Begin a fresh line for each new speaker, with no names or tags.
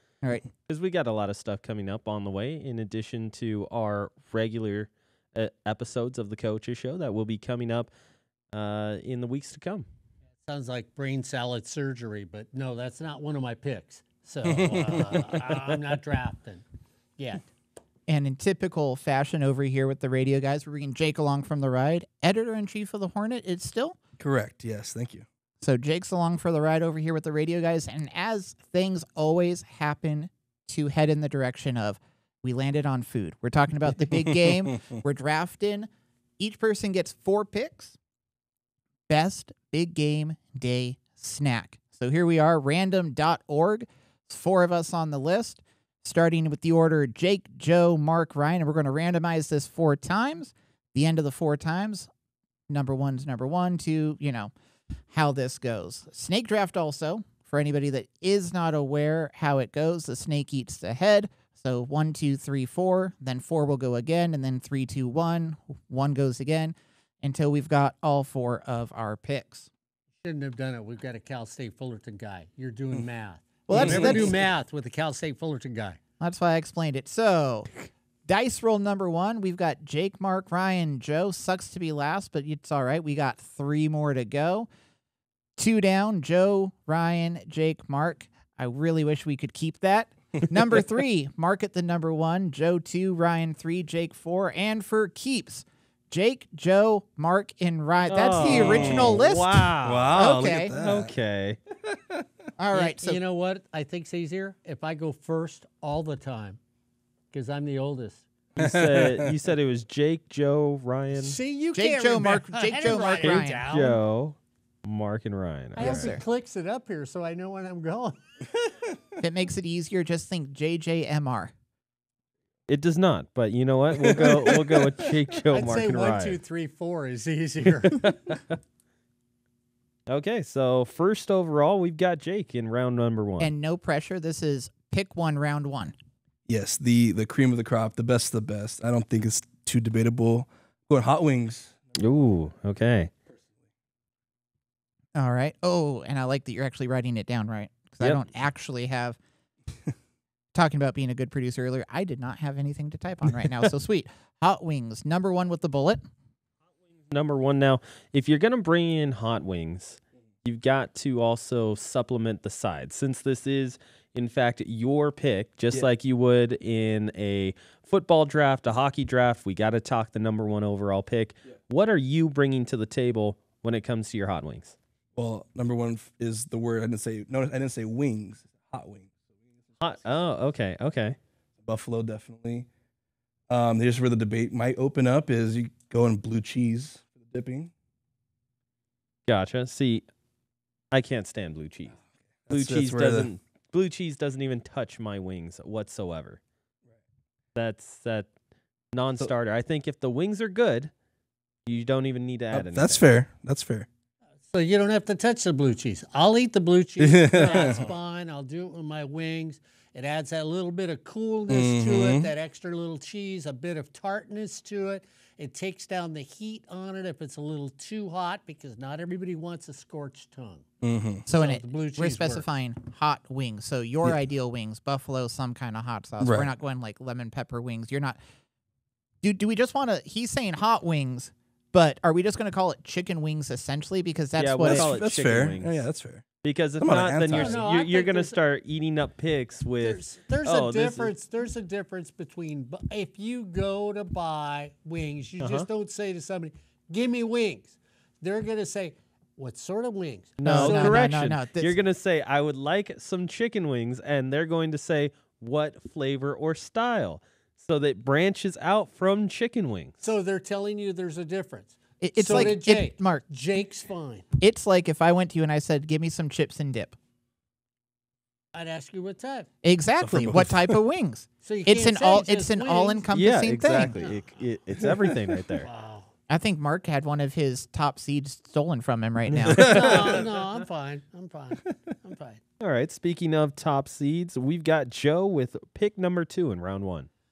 All right.
Because we got a lot of stuff coming up on the way, in addition to our regular uh, episodes of the Coaches Show that will be coming up uh, in the weeks to come.
Sounds like brain salad surgery, but no, that's not one of my picks. So uh, I'm not drafting yet.
And in typical fashion over here with the radio guys, we're bringing Jake along from the ride. Editor in chief of the Hornet, it's still.
Correct. Yes. Thank you.
So Jake's along for the ride over here with the radio guys. And as things always happen to head in the direction of, we landed on food. We're talking about the big game. We're drafting. Each person gets four picks. Best big game day snack. So here we are, random.org. It's four of us on the list, starting with the order Jake, Joe, Mark, Ryan. And we're going to randomize this four times. The end of the four times, number one's number one, two, you know, how this goes. Snake draft also, for anybody that is not aware how it goes, the snake eats the head. So one, two, three, four, then four will go again, and then three, two, one, one goes again until we've got all four of our picks.
Shouldn't have done it. We've got a Cal State Fullerton guy. You're doing mm. math.
Well,
you
that's-
never do math with the Cal State Fullerton guy.
That's why I explained it. So, dice roll number one, we've got Jake, Mark, Ryan, Joe. Sucks to be last, but it's all right. We got three more to go. Two down, Joe, Ryan, Jake, Mark. I really wish we could keep that. number three, Mark at the number one, Joe two, Ryan three, Jake four, and for keeps, Jake, Joe, Mark, and Ryan. That's the oh, original
Oh,
list.
Wow.
Wow. look at
okay.
that.
Okay.
All
Y-
so
you know what I think's easier if I go first all the time, because I'm the oldest.
You said you said it was Jake, Joe, Ryan,
See, you
Jake,
can't
Joe, Mark-
remember.
Jake, Joe, Mark,
write it
Ryan.
down.
Joe, Mark, and Ryan.
I
All
Yes,
hope
sir.
it clicks it up here so I know when I'm going.
if it makes it easier, just think JJMR.
It does not, but you know what? We'll go. We'll go with Jake, Joe,
I'd
Mark,
say
and
one,
Ryan.
two, three, four is easier.
Okay, so first overall, we've got Jake in round number one.
And no pressure. This is pick one, round one.
Yes. The the cream of the crop, the best of the best. I don't think it's too debatable. Going hot wings.
Ooh, okay.
All right. Oh, and I like that you're actually writing it down right because I don't actually have. Talking about being a good producer earlier, I did not have anything to type on right now. So sweet. Hot wings, number one with the bullet.
Number one now, if you're gonna bring in hot wings, you've got to also supplement the sides. Since this is, in fact, your pick, just
Yeah.
like you would in a football draft, a hockey draft, we got to talk the number one overall pick. What are you bringing to the table when it comes to your hot wings?
Well, number one is the word I didn't say. No, I didn't say wings. Hot wings.
Hot. Oh, okay, okay.
Buffalo definitely. Um, here's where the debate might open up: is you go in blue cheese for the dipping.
Gotcha. See, I can't stand blue cheese. Blue
That's- that's
cheese
where the-
doesn't. Blue cheese doesn't even touch my wings whatsoever. That's that non-starter. I think if the wings are good, you don't even need to
Oh,
add anything.
that's fair. That's fair.
so you don't have to touch the blue cheese. I'll eat the blue cheese. That's fine. I'll do it with my wings. It adds that little bit of coolness to it,
Mhm.
that extra little cheese, a bit of tartness to it. It takes down the heat on it if it's a little too hot because not everybody wants a scorched tongue.
Mm-hmm.
So, in it,
blue
we're
works.
specifying hot wings. So your
Yeah.
ideal wings, buffalo, some kind of hot sauce. We're not going like lemon pepper wings. You're not. Do do we just want to? He's saying hot wings, but are we just going to call it chicken wings essentially? Because that's
Yeah,
what.
we'll
it-
call
That's,
it
that's
chicken
fair.
wings.
Oh, yeah, that's fair.
Because if
I'm not
not, then you're.
No,
you're, you're gonna
there's a-
start eating up picks with.
There's, there's
oh,
a
this is-
difference. There's a difference between if you go to buy wings, you
Uh-huh.
just don't say to somebody, "Give me wings." They're gonna say, "What sort of wings?"
No,
No, no, no,
correction.
no,
You're gonna say, "I would like some chicken wings," and they're going to say, "What flavor or style?" So that branches out from chicken wings.
So they're telling you there's a difference.
It- it's
so
like
did
it-
Jake.
Mark.
Jake's fine.
It's like if I went to you and I said, "Give me some chips and dip."
I'd ask you what type.
Exactly.
both.
what type of wings?
So you
It's
can't
an all.
just
It's an
wings.
all-encompassing
yeah,
thing.
exactly. It, it, it's everything right there.
Wow.
I think Mark had one of his top seeds stolen from him right now.
no, no, I'm fine. I'm fine. I'm fine.
All right. Speaking of top seeds, we've got Joe with pick number two in round one.